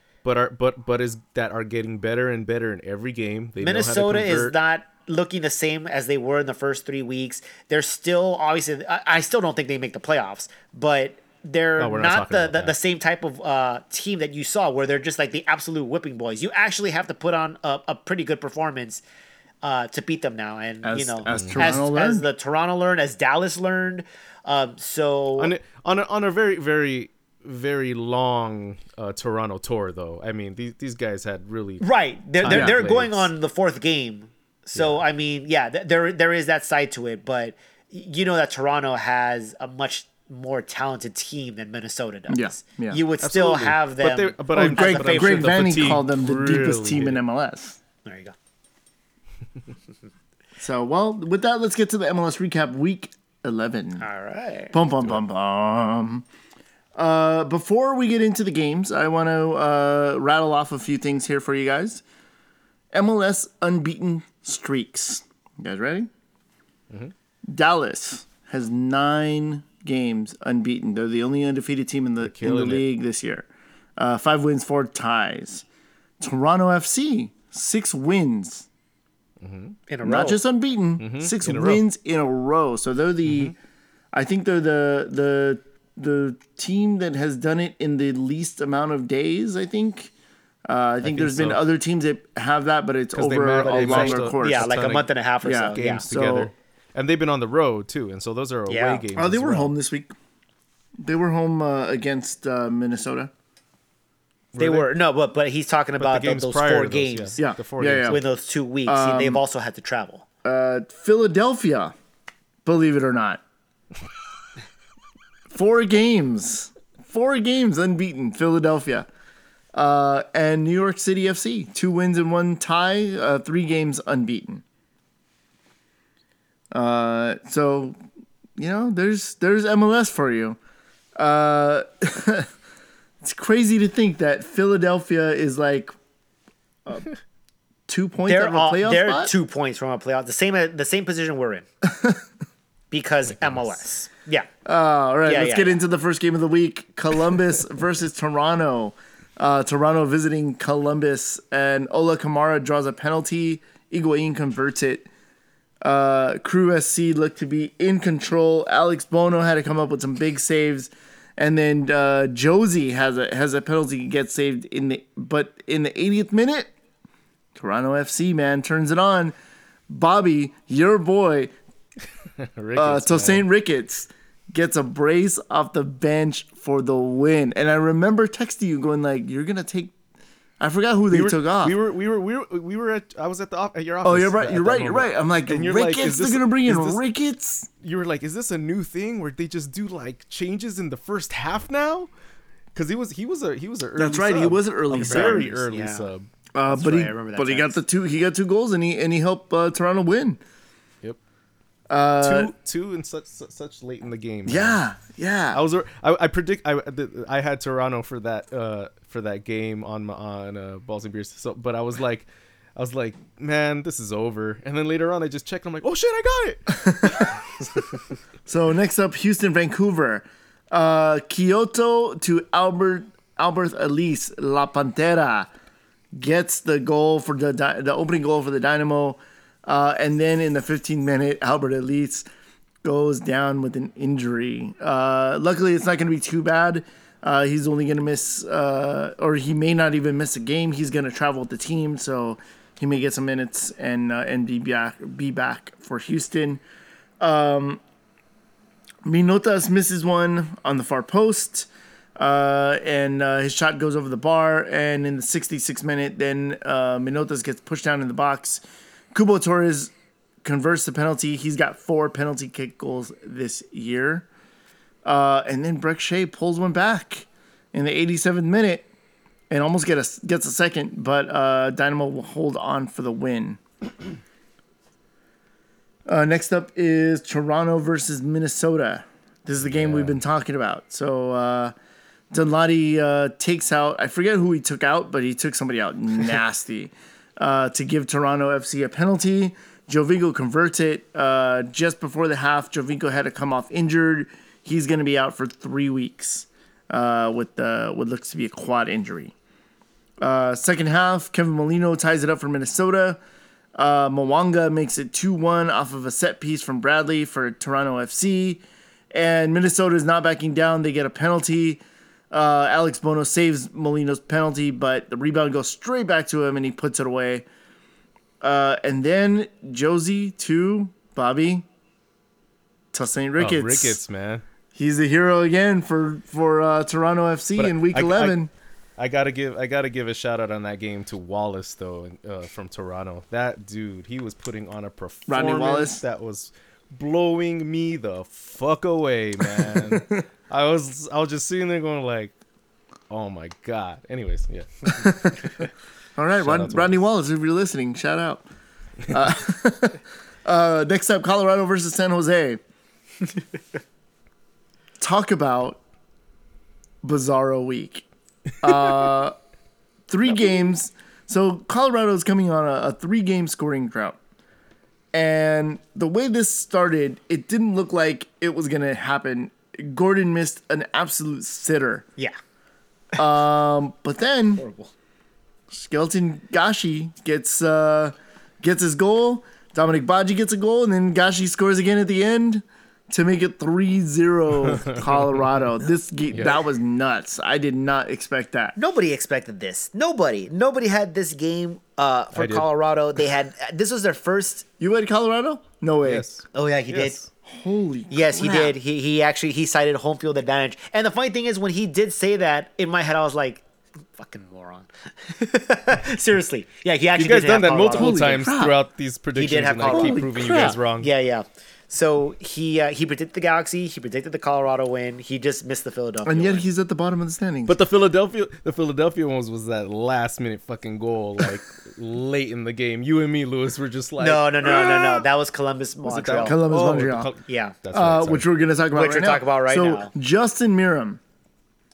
but are but but is that are getting better and better in every game. They know how to Minnesota is not looking the same as they were in the first three weeks. They're still obviously. I, I still don't think they make the playoffs, but they're we're not not, the, the, the same type of uh, team that you saw where they're just like the absolute whipping boys. You actually have to put on a, a pretty good performance uh, to beat them now, and As- you know as as, as the Toronto learned, as Dallas learned. Um, so on a, on a, on a very very very long uh, Toronto tour though. I mean these these guys had really Right. They're they're, they're going on the fourth game. So I mean, yeah, th- there there is that side to it, but you know that Toronto has a much more talented team than Minnesota does. Yeah, yeah. You would still Absolutely. have But them. they- but Oh, I- Greg, the but I'm favorite. Greg Vanney called them the deepest really team in. MLS. There you go. So, well, with that, let's get to the MLS recap week 11. All right. Bum, bum, bum, bum. Uh, before we get into the games, I want to uh, rattle off a few things here for you guys. MLS unbeaten streaks. You guys ready? Dallas has nine games unbeaten. They're the only undefeated team in the, in the killing it. league this year. Uh, five wins, four ties. Toronto FC, six wins In a row. not just unbeaten, six in a row. wins in a row. So they're the, I think they're the the the team that has done it in the least amount of days. I think. Uh, I think there's been so. other teams that have that, but it's 'Cause they over ma- a they matched longer up- course. yeah, like a ton month and a half or yeah, so. games Yeah. So- together. And they've been on the road too, and so those are away Yeah. games. Oh, they as were well. home this week. They were home uh, against uh, Minnesota. They Were they? were no, but but he's talking But about the th- games those prior four to those, games Yeah. the four Yeah, games. yeah. with those two weeks. they've also had to travel. Uh, Philadelphia, believe it or not, four games, four games unbeaten. Philadelphia, uh, and New York City FC, two wins and one tie, uh, three games unbeaten. Uh, so, you know, there's there's MLS for you. Uh, it's crazy to think that Philadelphia is like uh, two points They're out of a all, playoff they're spot. two points from a playoff. The same the same position we're in. because MLS. Yeah. All right, Yeah, let's yeah, get yeah. into the first game of the week: Columbus versus Toronto. Uh, Toronto visiting Columbus, and Ola Kamara draws a penalty. Higuain converts it. Uh, Crew SC looked to be in control. Alex Bono had to come up with some big saves, and then uh, Jozy has a has a penalty get saved in the but in the 80th minute, Toronto FC man turns it on. Bobby, your boy, Ricketts, uh, so. St. Ricketts gets a brace off the bench for the win. And I remember texting you going like, "You're gonna take." I forgot who they we were, took off. We were we were we were we were at I was at the off, at your office. oh, you're right. at You're that right. You're right. I'm like, And you're like, Ricketts. is this- they're gonna bring in is this- Ricketts. You were like, is this a new thing where they just do like changes in the first half now? Because he was he was a he was a early That's right, he was an early a sub. very early yeah. sub. Uh, but right, he, I remember but he got the two. He got two goals, and he and he helped uh, Toronto win. Uh, two two in such such, such late in the game. man. yeah, yeah. I was I, I predict I I had Toronto for that uh for that game on my on uh, balls and beers. So but I was like. I was like, man, this is over. And then later on, I just checked. I'm like, oh shit, I got it. So next up, Houston, Vancouver, uh, Quioto to Albert Alberth Elis La Pantera gets the goal for the the opening goal for the Dynamo, uh, and then in the 15th minute, Alberth Elis goes down with an injury. Uh, luckily, it's not going to be too bad. Uh, he's only going to miss, uh, or he may not even miss a game. He's going to travel with the team, so he may get some minutes and uh, and be back be back for Houston. Um, Manotas misses one on the far post, uh, and his shot goes over the bar. And in the 66 minute, then Manotas gets pushed down in the box. Cubo Torres converts the penalty. He's got four penalty kick goals this year. Uh, and then Brek Shea pulls one back in the 87th minute and almost get a, gets a second, but uh, Dynamo will hold on for the win. Uh, next up is Toronto versus Minnesota. This is the game we've been talking about. So uh, Dunladi uh, takes out, I forget who he took out, but he took somebody out nasty uh, to give Toronto FC a penalty. Giovinco converts it uh, just before the half. Giovinco had to come off injured. He's going to be out for three weeks uh, with the, what looks to be a quad injury. Uh, second half, Kevin Molino ties it up for Minnesota. Uh, Mavinga makes it 2 1 off of a set piece from Bradley for Toronto FC. And Minnesota is not backing down. They get a penalty. Uh, Alex Bono saves Molino's penalty, but the rebound goes straight back to him and he puts it away. Uh, and then Jozy to Bobby to St. Oh, Ricketts. Ricketts, man. He's the hero again for for uh, Toronto FC But in week I- I- 11. I gotta give I gotta give a shout out on that game to Wallace though uh, from Toronto. That dude, he was putting on a performance Wallace? that was blowing me the fuck away, man. I was I was just sitting there going like, oh my god. Anyways, yeah. All right, Rod- Rodney Wallace, if you're listening, shout out. Uh, uh, next up, Colorado versus San Jose. Talk about Bizarro week. Uh, three games. So Colorado is coming on a, a three-game scoring drought, and the way this started, it didn't look like it was gonna happen. Gordon missed an absolute sitter, Yeah. um, but then Horrible. Shkelzen Gashi gets uh, gets his goal. Dominique Badji gets a goal, and then Gashi scores again at the end to make it 3-0 Colorado. this ga- that was nuts. I did not expect that. Nobody expected this. Nobody. Nobody had this game uh, for Colorado. They had this was their first. You had Colorado? No way. yes. Oh yeah, he Yes. Holy. Yes, he did. He he actually he cited home field advantage. And the funny thing is, when he did say that, in my head I was like, "Fucking moron." Seriously, yeah, he actually You guys did done have that Colorado. multiple Holy times crap. throughout these predictions, have and I keep Colorado. proving you guys wrong. Yeah, yeah. So he uh, he predicted the Galaxy. He predicted the Colorado win. He just missed the Philadelphia. And yet win. he's at the bottom of the standings. But the Philadelphia, the Philadelphia ones was that last minute fucking goal, like late in the game. You and me, Lewis, were just like, no, no, no, no, "Ah!" no. That was Columbus Montreal. that- Columbus, Oh, Montreal. Col- yeah. That's uh, which we're going to talk about Which right we're now. talking about right so, now. Justin Meram.